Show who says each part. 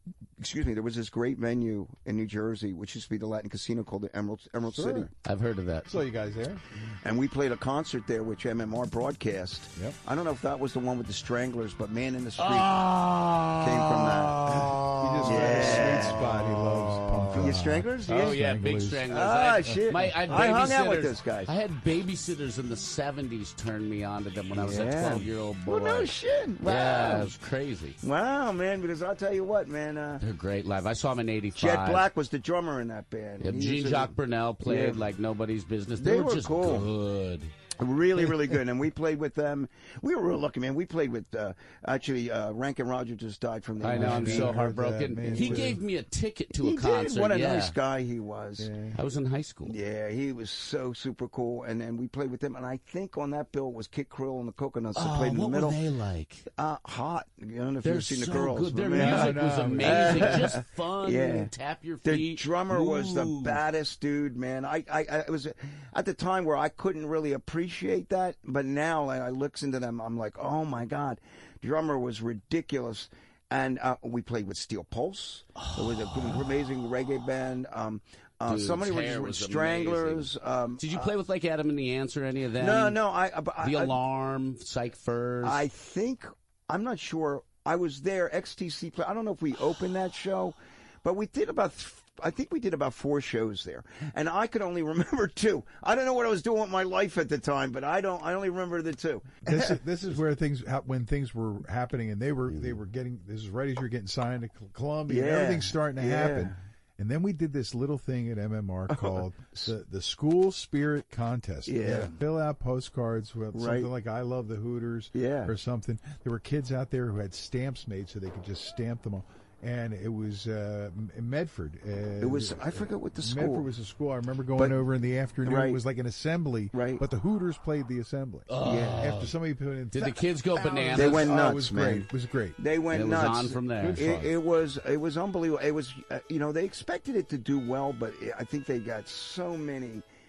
Speaker 1: excuse me, there was this great venue in New Jersey which used to be the Latin Casino called the Emerald Emerald
Speaker 2: Sure.
Speaker 1: City.
Speaker 3: I've heard of that.
Speaker 2: Saw you guys there.
Speaker 1: And we played a concert there which MMR broadcast.
Speaker 2: Yep.
Speaker 1: I don't know if that was the one with the Stranglers, but Man in the Street came
Speaker 3: Oh,
Speaker 1: from that.
Speaker 2: He just found a
Speaker 1: Yeah.
Speaker 2: sweet spot. He loves punk rock.
Speaker 1: The Stranglers?
Speaker 3: oh yeah, big
Speaker 2: Stranglers.
Speaker 3: stranglers.
Speaker 1: Ah,
Speaker 3: I had- uh,
Speaker 1: shit.
Speaker 3: My, I, had
Speaker 1: I hung out with
Speaker 3: babysitters-
Speaker 1: those guys.
Speaker 3: I had babysitters in the '70s turn me on to them when I was a
Speaker 1: Yeah.
Speaker 3: 12 year old boy.
Speaker 1: Well, no shit. Wow.
Speaker 3: Yeah, it was crazy.
Speaker 1: Wow, man, because I'll tell you what, man, uh,
Speaker 3: They're great live. I saw them in '85.
Speaker 1: Jet Black was the drummer in that band.
Speaker 3: Yep,
Speaker 1: He
Speaker 3: Jean
Speaker 1: was a-
Speaker 3: Jacques Brunel played
Speaker 1: Yeah.
Speaker 3: like nobody's business. They,
Speaker 1: They
Speaker 3: were,
Speaker 1: were
Speaker 3: just
Speaker 1: cool.
Speaker 3: good.
Speaker 1: Really, really good. And we played with them. We were real lucky, man. We played with, uh, actually, uh, Rankin Rogers just died from the
Speaker 3: I know. I'm
Speaker 1: HIV.
Speaker 2: heard
Speaker 3: so
Speaker 2: that,
Speaker 3: heartbroken.
Speaker 2: man,
Speaker 3: he
Speaker 2: too.
Speaker 3: gave me a ticket to
Speaker 1: He
Speaker 3: a concert.
Speaker 1: did. What a
Speaker 3: yeah.
Speaker 1: nice guy he was. Yeah.
Speaker 3: I was in high school.
Speaker 1: he was so super cool. And then we played with them. And I think on that bill was Kid Krill and the Coconuts that
Speaker 3: Oh,
Speaker 1: played in the
Speaker 3: what
Speaker 1: middle.
Speaker 3: were they like?
Speaker 1: Uh, hot. I don't know if
Speaker 3: They're
Speaker 1: you've seen
Speaker 3: so
Speaker 1: the girls.
Speaker 3: good. Their
Speaker 1: but man,
Speaker 3: music was
Speaker 2: no.
Speaker 3: amazing. just fun.
Speaker 1: Yeah.
Speaker 3: Tap your
Speaker 1: The
Speaker 3: feet.
Speaker 1: drummer was the
Speaker 3: Ooh.
Speaker 1: baddest dude, man. I, I, I it was at the time where I couldn't really appreciate that, but now like, I look into them, I'm like, oh my god, drummer was ridiculous. And uh, we played with Steel Pulse. It was an amazing reggae band. Um, uh,
Speaker 3: Dude's
Speaker 1: somebody was,
Speaker 3: hair
Speaker 1: with
Speaker 3: was
Speaker 1: Stranglers. Um,
Speaker 3: Did you play with like Adam and the Ants or any of them?
Speaker 1: no, no, I, I, I-
Speaker 3: The Alarm, Psych Furs.
Speaker 1: I think I'm not sure. I was there. XTC play. I don't know if we opened that show, but we did about. Th- I think we did about four shows there, and I could only remember two. I don't know what I was doing with my life at the time, but I don't. I only remember the two.
Speaker 2: this is this is where things hap- when things were happening and they were they were getting this is right as you're getting signed to Col- Columbia and
Speaker 1: Mm. Yeah,
Speaker 2: everything's starting to
Speaker 1: yeah.
Speaker 2: happen. And then we did this little thing at MMR called the, the School Spirit Contest. We had
Speaker 1: Yeah.
Speaker 2: to fill out postcards with
Speaker 1: Right.
Speaker 2: something like "I love the Hooters"
Speaker 1: Yeah.
Speaker 2: or something. There were kids out there who had stamps made so they could just stamp them all. And it was uh, M- Medford. Uh,
Speaker 1: It was. I forget what the school.
Speaker 2: Medford was a school. I remember going
Speaker 1: But-
Speaker 2: over in the afternoon.
Speaker 1: Right.
Speaker 2: It was like an assembly.
Speaker 1: Right.
Speaker 2: But the Hooters played the assembly.
Speaker 1: Yeah.
Speaker 2: After somebody put in.
Speaker 3: Did the kids go bananas?
Speaker 1: They went
Speaker 2: Oh,
Speaker 1: nuts,
Speaker 2: it was
Speaker 1: man.
Speaker 2: great. It was great.
Speaker 1: They went
Speaker 3: It was
Speaker 1: nuts.
Speaker 3: on from there. Good
Speaker 1: It,
Speaker 3: fun.
Speaker 1: it was it was unbelievable. It was uh, you know they expected it to do well, but it, I think they got so many